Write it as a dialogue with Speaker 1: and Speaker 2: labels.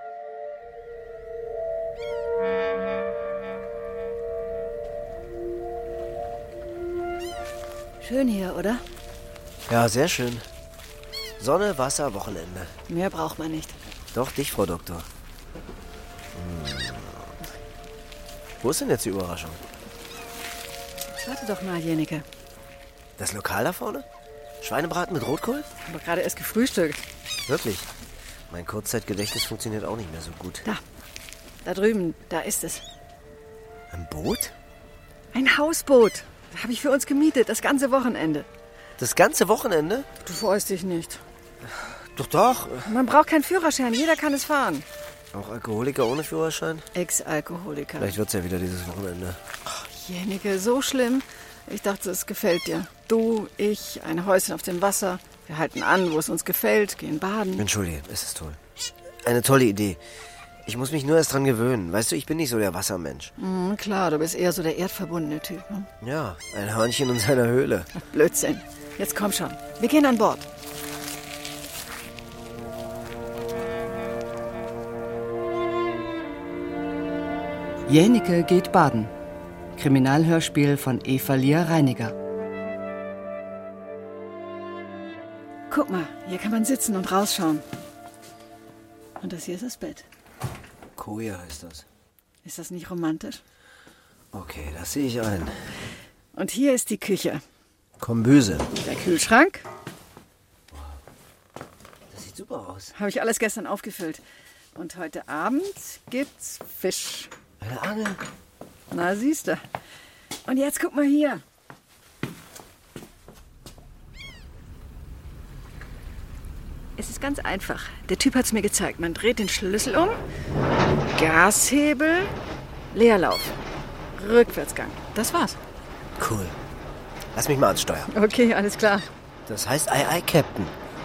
Speaker 1: Schön hier, oder?
Speaker 2: Ja, sehr schön. Sonne, Wasser, Wochenende.
Speaker 1: Mehr braucht man nicht.
Speaker 2: Doch dich, Frau Doktor. Hm. Wo ist denn jetzt die Überraschung?
Speaker 1: Warte doch mal, Jenike.
Speaker 2: Das Lokal da vorne? Schweinebraten mit Rotkohl?
Speaker 1: Haben wir gerade erst gefrühstückt.
Speaker 2: Wirklich? Mein Kurzzeitgedächtnis funktioniert auch nicht mehr so gut.
Speaker 1: Da. Da drüben, da ist es.
Speaker 2: Ein Boot?
Speaker 1: Ein Hausboot. Habe ich für uns gemietet, das ganze Wochenende.
Speaker 2: Das ganze Wochenende?
Speaker 1: Du freust dich nicht.
Speaker 2: Doch, doch.
Speaker 1: Man braucht keinen Führerschein, jeder kann es fahren.
Speaker 2: Auch Alkoholiker ohne Führerschein?
Speaker 1: Ex-Alkoholiker.
Speaker 2: Vielleicht wird's ja wieder dieses Wochenende.
Speaker 1: Jenike, so schlimm. Ich dachte, es gefällt dir. Du, ich, ein Häuschen auf dem Wasser. Wir halten an, wo es uns gefällt, gehen baden.
Speaker 2: Entschuldige, es ist toll. Eine tolle Idee. Ich muss mich nur erst dran gewöhnen. Weißt du, ich bin nicht so der Wassermensch.
Speaker 1: Mhm, klar, du bist eher so der erdverbundene Typ. Ne?
Speaker 2: Ja, ein Hörnchen in seiner Höhle.
Speaker 1: Blödsinn. Jetzt komm schon. Wir gehen an Bord.
Speaker 3: Jänicke geht baden. Kriminalhörspiel von Eva Lia Reiniger.
Speaker 1: Guck mal, hier kann man sitzen und rausschauen. Und das hier ist das Bett.
Speaker 2: Koje heißt das.
Speaker 1: Ist das nicht romantisch?
Speaker 2: Okay, das sehe ich ein.
Speaker 1: Und hier ist die Küche.
Speaker 2: Kombüse.
Speaker 1: Der Kühlschrank.
Speaker 2: Das sieht super aus.
Speaker 1: Habe ich alles gestern aufgefüllt. Und heute Abend gibt's Fisch.
Speaker 2: Eine Angel.
Speaker 1: Na, siehst du. Und jetzt guck mal hier. Es ist ganz einfach. Der Typ hat's mir gezeigt. Man dreht den Schlüssel um, Gashebel, Leerlauf, Rückwärtsgang. Das war's.
Speaker 2: Cool. Lass mich mal ans Steuer.
Speaker 1: Okay, alles klar.
Speaker 2: Das heißt Ei Ei Captain.